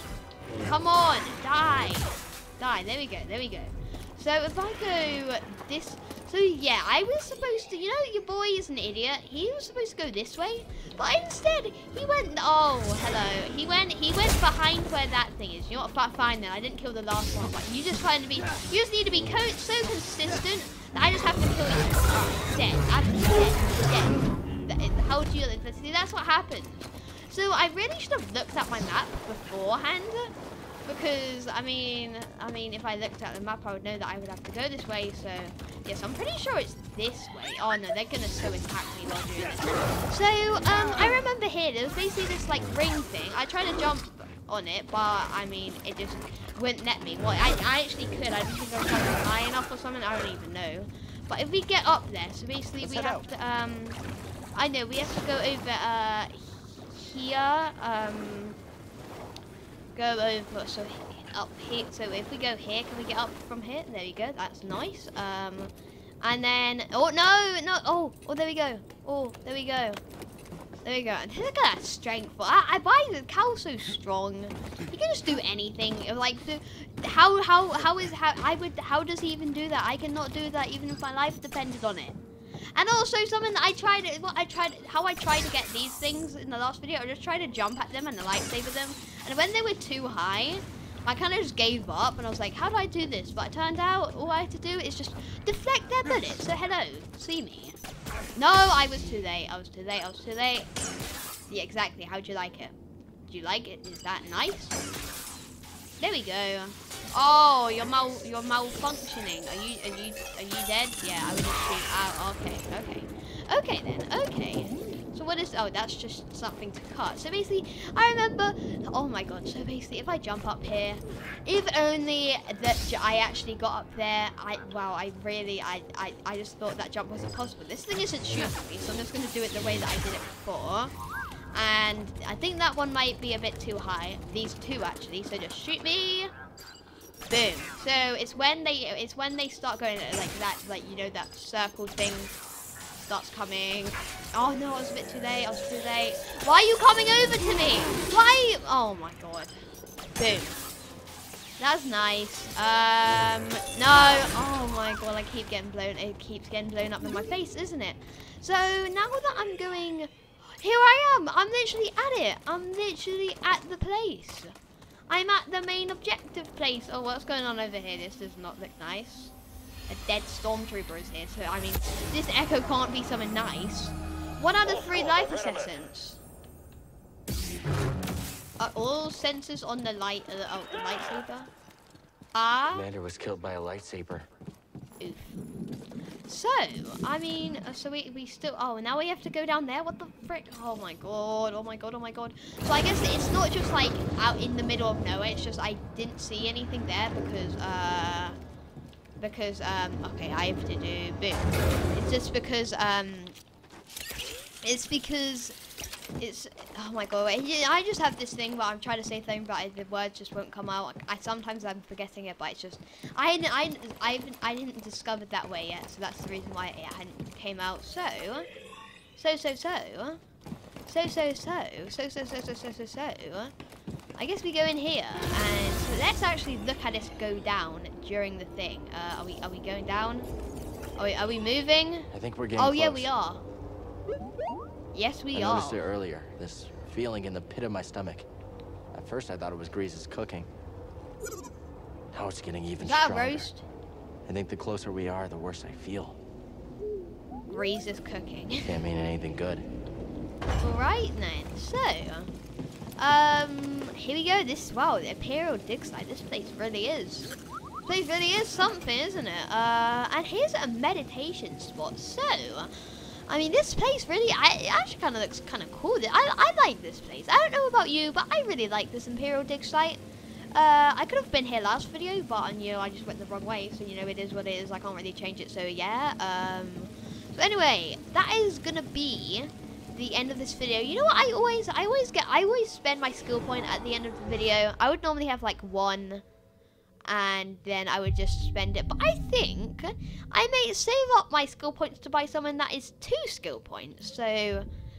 Come on, die, die. There we go. There we go. So if I go this so yeah, I was supposed to, you know, your boy is an idiot. He was supposed to go this way, but instead he went. Oh, hello. He went. He went behind where that thing is. You know what? Fine then. I didn't kill the last one, but you just trying to be. You just need to be so consistent that I just have to kill you. Oh, dead. I'm dead. Dead. How do you see? That's what happened. So I really should have looked at my map beforehand because I mean, I mean, if I looked at the map, I would know that I would have to go this way. So yes, I'm pretty sure it's this way. Oh no, they're gonna so attack me while doing this. So um, I remember here there was basically this like ring thing. I tried to jump on it, but I mean, it just wouldn't let me. Well, I, I actually could. I think I was like, high enough or something. I don't even know. But if we get up there, so basically Let's we have out. to um, I know we have to go over uh here um go over, so up here. So if we go here, can we get up from here? There we go. That's nice. Um, and then, oh no, no, oh, oh, there we go. Oh, there we go. There we go. And look at that strength. I, I buy the cow so strong. He can just do anything. Like, how, how, how is, how, I would, how does he even do that? I cannot do that even if my life depended on it. And also something that I tried, what I tried, how I tried to get these things in the last video, I just tried to jump at them and the lightsaber them. And when they were too high, I kind of just gave up and I was like, how do I do this? But it turned out all I had to do is just deflect their bullets. So hello, see me. No, I was too late. I was too late. I was too late. Yeah, exactly. How'd you like it? Do you like it? Is that nice? There we go. Oh, you're mal you're malfunctioning. Are you are you are you dead? Yeah, I was just. Oh, okay, okay. Okay then, okay. So what is, oh, that's just something to cut. So basically, I remember, oh my god, so basically, if I jump up here, if only that I actually got up there, I, wow, I really, I, I, I just thought that jump wasn't possible. This thing isn't shooting me, so I'm just going to do it the way that I did it before. And I think that one might be a bit too high. These two, actually, so just shoot me. Boom. So it's when they, it's when they start going like that, like, you know, that circle thing starts coming. Oh no, I was a bit too late. I was too late. Why are you coming over to me? Why? Oh my god. Boom. That's nice. Um, no. Oh my god, I keep getting blown. It keeps getting blown up in my face, isn't it? So now that I'm going, here I am. I'm literally at it. I'm literally at the place. I'm at the main objective place. Oh, what's going on over here? This does not look nice a dead stormtrooper is here, so I mean, this echo can't be something nice. One out of three life assessments. Are all sensors on the light, uh, oh, the lightsaber? Ah, Commander was killed by a lightsaber. oof. So, I mean, uh, so we, we still, oh, now we have to go down there? What the frick? Oh my god, oh my god, oh my god. So I guess it's not just like out in the middle of nowhere, it's just I didn't see anything there because, uh, because um okay I have to do boom. It's just because um it's because it's oh my god I just have this thing where I'm trying to say things but the words just won't come out. I sometimes I'm forgetting it but it's just I I I haven't- I didn't discover that way yet so that's the reason why it hadn't came out. So so so so so so so so so so so so so so I guess we go in here and let's actually look at it go down during the thing. Uh, are we are we going down? Are we, are we moving? I think we're getting Oh yeah, we are. Yes, we I are. noticed it earlier. This feeling in the pit of my stomach. At first, I thought it was Greez's cooking. Now it's getting even Is that a roast? I think the closer we are, the worse I feel. Greez is cooking. Can't mean anything good. Alright then, so um here we go. This wow, the Imperial Dig Site. This place really is. This place really is something, isn't it? Uh and here's a meditation spot. So I mean, this place really, I, it actually kind of looks kind of cool. I, I like this place. I don't know about you, but I really like this Imperial Dig Site. Uh, I could have been here last video, but you know, I just went the wrong way. So you know, it is what it is. I can't really change it. So yeah. Um, so anyway, that is gonna be the end of this video. You know what? I always, I always get, I always spend my skill point at the end of the video. I would normally have like one, and then I would just spend it. But I think I may save up my skill points to buy someone that is two skill points. So